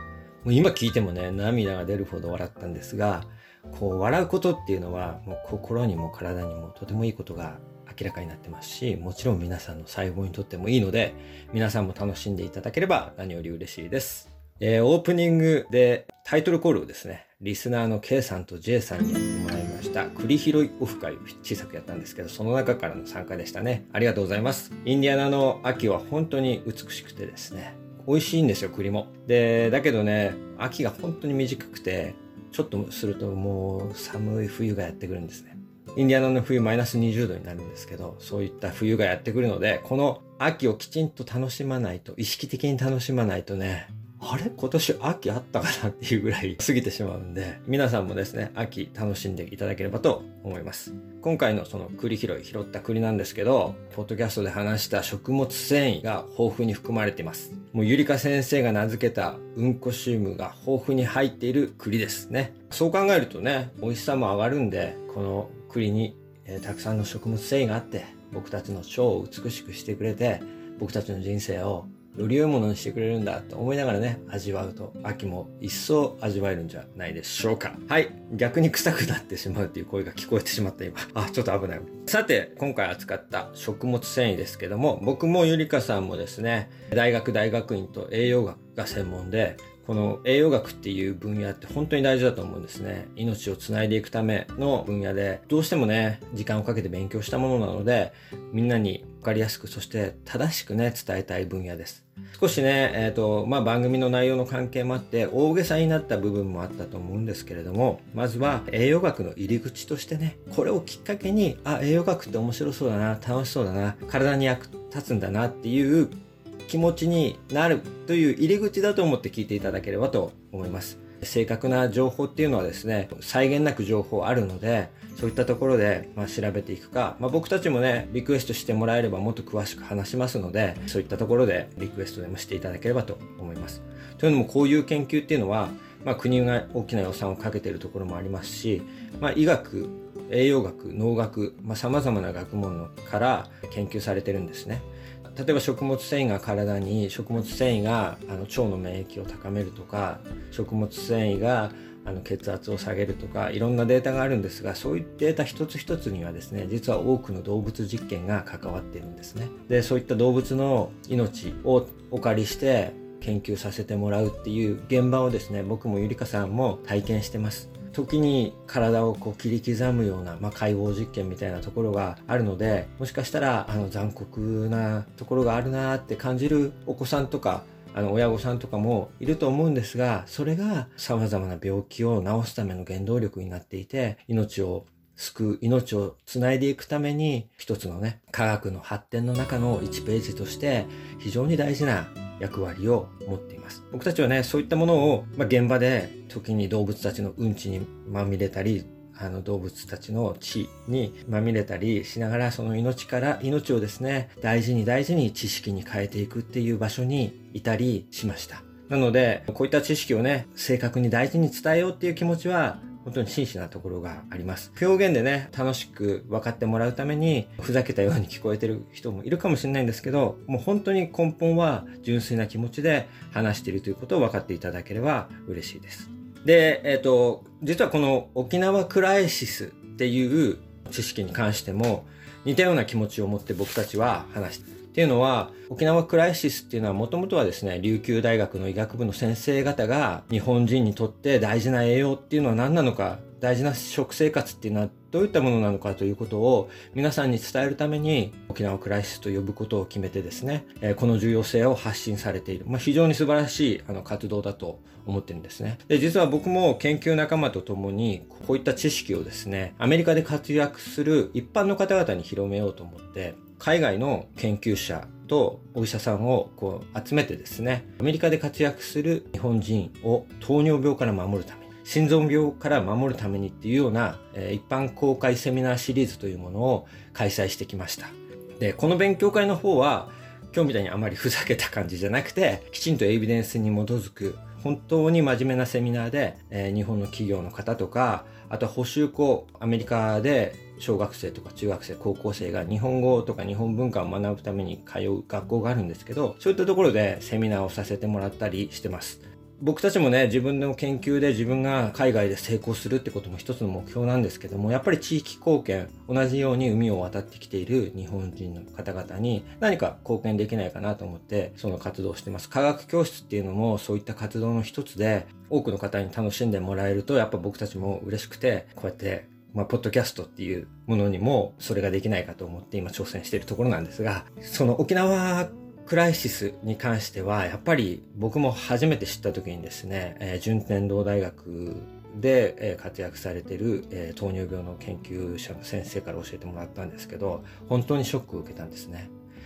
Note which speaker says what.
Speaker 1: もう今聞いてもね、涙が出るほど笑ったんですが、こう、笑うことっていうのは、もう心にも体にもとてもいいことが明らかになってますし、もちろん皆さんの細胞にとってもいいので、皆さんも楽しんでいただければ何より嬉しいです。えーオープニングでタイトルコールをですね、リスナーの K さんと J さんにやってもらいました、栗拾いオフ会を小さくやったんですけど、その中からの参加でしたね。ありがとうございます。インディアナの秋は本当に美しくてですね、美味しいんですよ、栗も。で、だけどね、秋が本当に短くて、ちょっとするともう寒い冬がやってくるんですね。インディアナの冬マイナス20度になるんですけど、そういった冬がやってくるので、この秋をきちんと楽しまないと、意識的に楽しまないとね、あれ今年秋あったかなっていうぐらい過ぎてしまうんで、皆さんもですね、秋楽しんでいただければと思います。今回のその栗拾い、拾った栗なんですけど、ポッドキャストで話した食物繊維が豊富に含まれています。もうゆりか先生が名付けたうんこシウムが豊富に入っている栗ですね。そう考えるとね、美味しさも上がるんで、この栗に、えーたくさんの食物繊維があって、僕たちの腸を美しくしてくれて、僕たちの人生をより良いものにしてくれるんだと思いながらね、味わうと、秋も一層味わえるんじゃないでしょうか。はい。逆に臭くなってしまうという声が聞こえてしまった今。あ、ちょっと危ない。さて、今回扱った食物繊維ですけども、僕もゆりかさんもですね、大学大学院と栄養学が専門で、この栄養学っていう分野って本当に大事だと思うんですね。命をつないでいくための分野で、どうしてもね、時間をかけて勉強したものなので、みんなに分かりやすく、そして正しくね、伝えたい分野です。少しね、えっ、と、まあ、番組の内容の関係もあって、大げさになった部分もあったと思うんですけれども、まずは栄養学の入り口としてね、これをきっかけに、あ、栄養学って面白そうだな、楽しそうだな、体に役立つんだなっていう気持ちになるという入り口だと思って聞いていただければと思います。正確な情報っていうのはですね、際限なく情報あるので、そういったところで、まあ、調べていくか、まあ、僕たちもね、リクエストしてもらえればもっと詳しく話しますので、そういったところでリクエストでもしていただければと思います。というのも、こういう研究っていうのは、まあ、国が大きな予算をかけているところもありますし、まあ、医学、栄養学、農学、まあ、様々な学問から研究されてるんですね。例えば食物繊維が体に食物繊維があの腸の免疫を高めるとか食物繊維があの血圧を下げるとかいろんなデータがあるんですがそういうデータ一つ一つにはですね実は多くの動物実験が関わっているんですねでそういった動物の命をお借りして研究させてもらうっていう現場をですね僕もゆりかさんも体験してます時に体をこう切り刻むような、まあ、解剖実験みたいなところがあるのでもしかしたらあの残酷なところがあるなーって感じるお子さんとかあの親御さんとかもいると思うんですがそれがさまざまな病気を治すための原動力になっていて命を救う命をつないでいくために一つのね科学の発展の中の1ページとして非常に大事な役割を持っています僕たちはねそういったものを、まあ、現場で時に動物たちのうんちにまみれたりあの動物たちの血にまみれたりしながらその命から命をですね大事に大事に知識に変えていくっていう場所にいたりしましたなのでこういった知識をね正確に大事に伝えようっていう気持ちは本当に真摯なところがあります。表現でね、楽しく分かってもらうために、ふざけたように聞こえてる人もいるかもしれないんですけど、もう本当に根本は純粋な気持ちで話しているということを分かっていただければ嬉しいです。で、えっ、と、実はこの沖縄クライシスっていう知識に関しても、似たような気持ちを持って僕たちは話して、ってっていうのは沖縄クライシスっていうのはもともとはですね琉球大学の医学部の先生方が日本人にとって大事な栄養っていうのは何なのか大事な食生活っていうのはどういったものなのかということを皆さんに伝えるために沖縄クライシスと呼ぶことを決めてですね、えーこの重要性を発信されている、まあ、非常に素晴らしいあの活動だと思ってるんですねで実は僕も研究仲間と共にこういった知識をですねアメリカで活躍する一般の方々に広めようと思って海外の研究者とお医者さんをこう集めてですねアメリカで活躍する日本人を糖尿病から守るために心臓病から守るためにっていうような、えー一般公開セミナーシリーズというものを開催してきましたでこの勉強会の方は今日みたいにあまりふざけた感じじゃなくてきちんとエビデンスに基づく本当に真面目なセミナーで、えー日本の企業の方とかあとは補修校アメリカで小学生とか中学生高校生が日本語とか日本文化を学ぶために通う学校があるんですけどそういったところでセミナーをさせてもらったりしてます僕たちもね自分の研究で自分が海外で成功するってことも一つの目標なんですけどもやっぱり地域貢献同じように海を渡ってきている日本人の方々に何か貢献できないかなと思ってその活動をしてます科学教室っていうのもそういった活動の一つで多くの方に楽しんでもらえるとやっぱ僕たちも嬉しくてこうやってまあ、ポッドキャストっていうものにもそれができないかと思って今挑戦しているところなんですが、その沖縄クライシスに関しては、やっぱり僕も初めて知った時にですね、えー順天堂大学で、えー活躍されてる、えー糖尿病の研究者の先生から教えてもらったんですけど、本当にショックを受けたんですね。